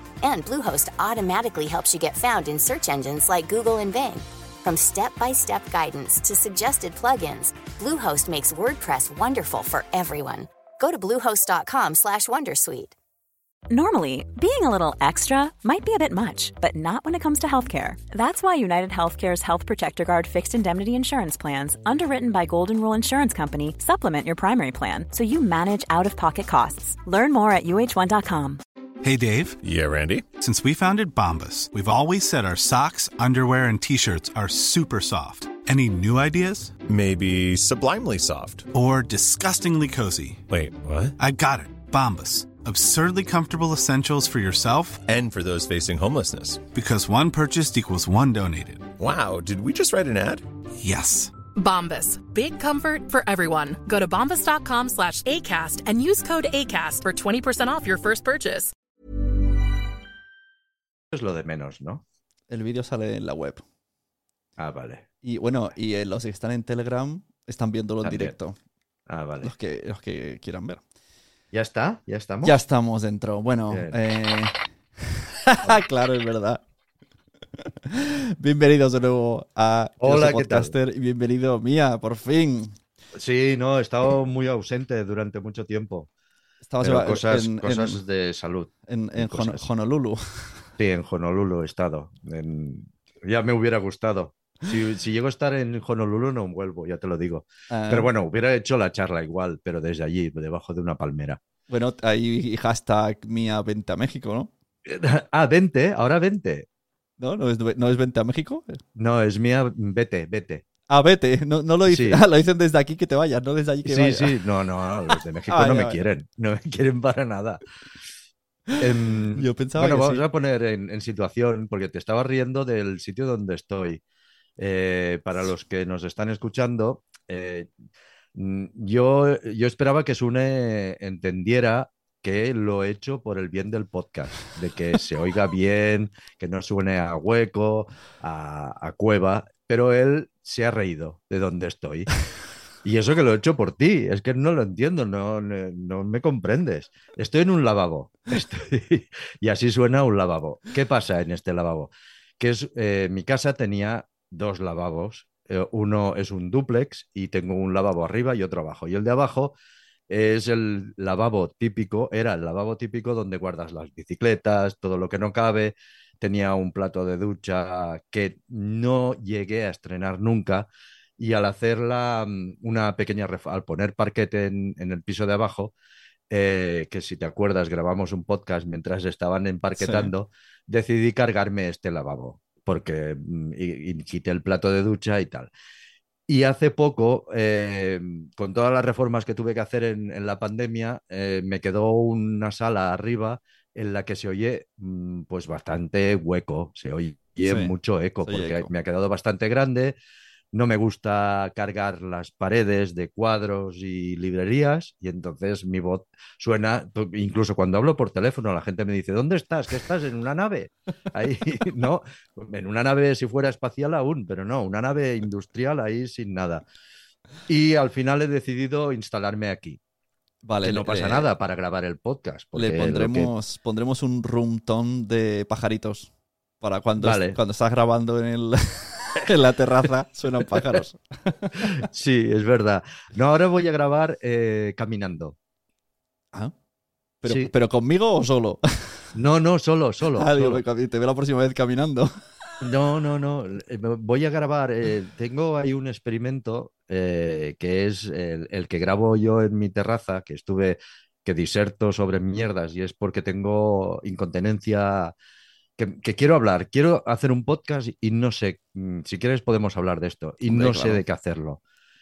And Bluehost automatically helps you get found in search engines like Google and Bing. From step-by-step guidance to suggested plugins, Bluehost makes WordPress wonderful for everyone. Go to bluehost.com/wondersuite. Normally, being a little extra might be a bit much, but not when it comes to healthcare. That's why United Healthcare's Health Protector Guard fixed indemnity insurance plans, underwritten by Golden Rule Insurance Company, supplement your primary plan so you manage out of pocket costs. Learn more at uh1.com. Hey, Dave. Yeah, Randy. Since we founded Bombus, we've always said our socks, underwear, and t shirts are super soft. Any new ideas? Maybe sublimely soft. Or disgustingly cozy? Wait, what? I got it. Bombus. Absurdly comfortable essentials for yourself and for those facing homelessness. Because one purchased equals one donated. Wow, did we just write an ad? Yes. Bombas. Big comfort for everyone. Go to bombas.com slash ACAST and use code ACAST for 20% off your first purchase. Es lo de menos, ¿no? El vídeo sale en la web. Ah, vale. Y bueno, y eh, los que están en Telegram están viéndolo en directo. Ah, vale. Los que, los que quieran ver. ¿Ya está? ¿Ya estamos? Ya estamos dentro. Bueno, eh... claro, es verdad. Bienvenidos de nuevo a Hola, Soy ¿qué tal? Podcaster y bienvenido Mía, por fin. Sí, no, he estado muy ausente durante mucho tiempo. Eva- cosas, en, cosas en- de salud. en- en Hon- cosas. Honolulu. Sí, en Honolulu he estado. Ya me hubiera gustado. Si, si llego a estar en Honolulu no vuelvo, ya te lo digo. Ah, Pero bueno, hubiera hecho la charla igual, pero desde allí, debajo de una palmera. Bueno, ahí hashtag Mía vente a México, ¿no? Ah, 20, ahora 20. ¿No? ¿No es, ¿no es vente a México? No, es mía, vete, vete. Ah, vete. No, no lo dicen. Sí. Ah, lo dicen desde aquí que te vayas, no desde allí que Sí, vayas. sí, no, no, los de México Ah, no me quieren, no me quieren para nada. Em, Yo pensaba bueno, que vamos sí. a poner en, en situación, porque te estaba riendo del sitio donde estoy. Eh, para los que nos están escuchando, eh, mm, yo, yo esperaba que Sune entendiera que lo he hecho por el bien del podcast, de que se oiga bien, que no suene a hueco, a, a cueva, pero él se ha reído de donde estoy. Y eso que lo he hecho por ti, es que no lo entiendo, no, no, no me comprendes. Estoy en un lavabo estoy- y así suena un lavabo. ¿Qué pasa en este lavabo? Que es, eh, mi casa tenía dos lavabos, eh, uno es un dúplex y tengo un lavabo arriba y otro abajo. Y el de abajo es el lavabo típico, era el lavabo típico donde guardas las bicicletas, todo lo que no cabe. Tenía un plato de ducha que no llegué a estrenar nunca y al hacer la, mm, una pequeña al poner parquete en, en el piso de abajo, eh, que si te acuerdas grabamos un podcast mientras estaban emparquetando, decidí cargarme este lavabo porque mm, y, y quité el plato de ducha y tal. Y hace poco, eh, con todas las reformas que tuve que hacer en, en la pandemia, eh, me quedó una sala arriba en la que se oye mm, pues bastante hueco, se oye Sí, mucho eco, porque eco. me ha quedado bastante grande. No me gusta cargar las paredes de cuadros y librerías y entonces mi voz suena, incluso cuando hablo por teléfono, la gente me dice, ¿dónde estás? ¿Que estás en una nave? Ahí, no, en una nave si fuera espacial aún, pero no, una nave industrial ahí sin nada. Y al final he decidido instalarme aquí. Vale, que no pasa le- nada para grabar el podcast. Le que- pondremos, pondremos un room tone de pajaritos. Para cuando, Vale. cuando estás grabando en, el, en la terraza, suenan pájaros. Sí, es verdad. No, ahora voy a grabar eh, caminando. Ah, Pero, Sí. pero conmigo o solo. No, no, solo, solo. Ah, digo, solo. te veo la próxima vez caminando. No, no, no. eh, Voy a grabar. eh, tengo ahí un experimento eh, que es el, el que grabo yo en mi terraza, que estuve, que diserto sobre mierdas y es porque tengo incontinencia. Que, que quiero hablar, quiero hacer un podcast y no sé, mm, si quieres podemos hablar de esto y Hombre, no sé de qué hacerlo.